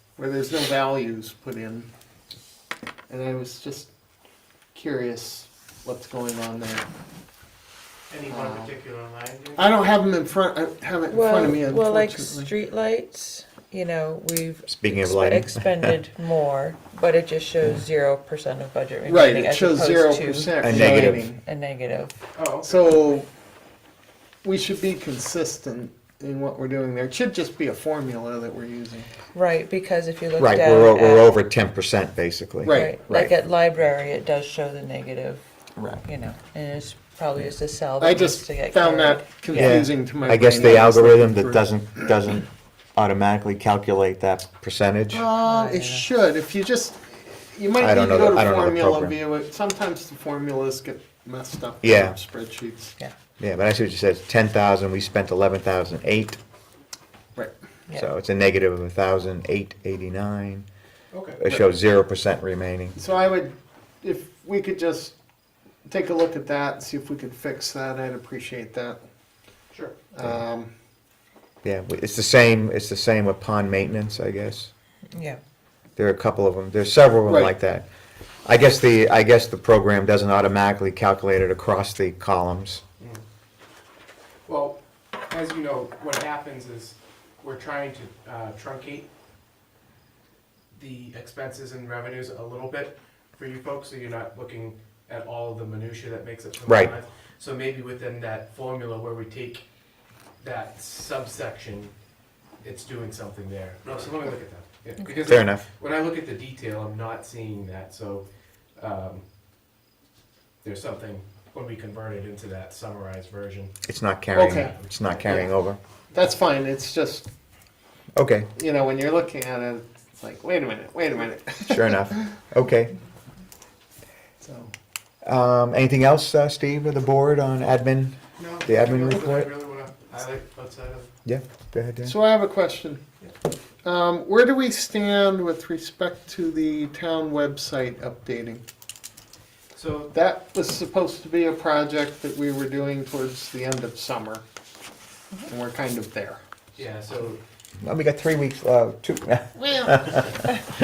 where there's no values put in. And I was just curious what's going on there. Any one particular line? there? I don't have them in front, I have it in front Well, of me well, like unfortunately. streetlights, you know, we've Speaking of exp- lighting. expended more, but it just shows zero percent of budget remaining Right, it as shows opposed zero to percent A negative. remaining. a negative. Oh, okay. So we should be consistent in what we're doing there. It should just be a formula that we're using. Right, because if you look Right, down we're, o- we're at- over ten percent basically. Right. like right. at library, it does show the negative, Right. you know, and it's probably just a cell. that I needs just to get found that carried. confusing to my brain. I guess the when was looking algorithm through that it. doesn't, doesn't automatically calculate that percentage. Uh, Yeah. it should, if you just, you might I need don't to know the- go I to don't know the formula program. view, It- sometimes the formulas get messed up in Yeah. spreadsheets. Yeah, Yeah, but I see what you said, ten thousand, we spent eleven thousand eight, Right, yeah. so it's a negative of a thousand eight eighty-nine. Okay. It shows zero percent remaining. so I would, if we could just take a look at that, see if we could fix that, I'd appreciate that. Sure. Um, Yeah, w- it's the same, it's the same with pond maintenance, I guess. yeah. There are a couple of them, there's several of them Right. like that. I guess the, I guess the program doesn't automatically calculate it across the columns. Well, as you know, what happens is we're trying to uh, truncate the expenses and revenues a little bit for you folks, so you're not looking at all of the minutia that makes up. the Right. line. So maybe within that formula where we take that subsection, it's doing something there. No, so let me look at that. Yeah, because Fair enough. When I look at the detail, I'm not seeing that, so, um, there's something, when we convert it into that summarized version. It's not carrying, Okay. it's not carrying over. That's fine, it's just, Okay, you know, when you're looking at it, it's like, wait a minute, wait a minute, sure enough. Okay. so. Um, anything else, uh, Steve, or the board on admin? No. The admin I report? really wanna highlight outside of, Yeah, go ahead, Dan. So I have a question. Um, where do we stand with respect to the town website updating? so, That was supposed to be a project that we were doing towards the end of summer. And we're kind of there. yeah, so Well, we got three weeks, uh, two,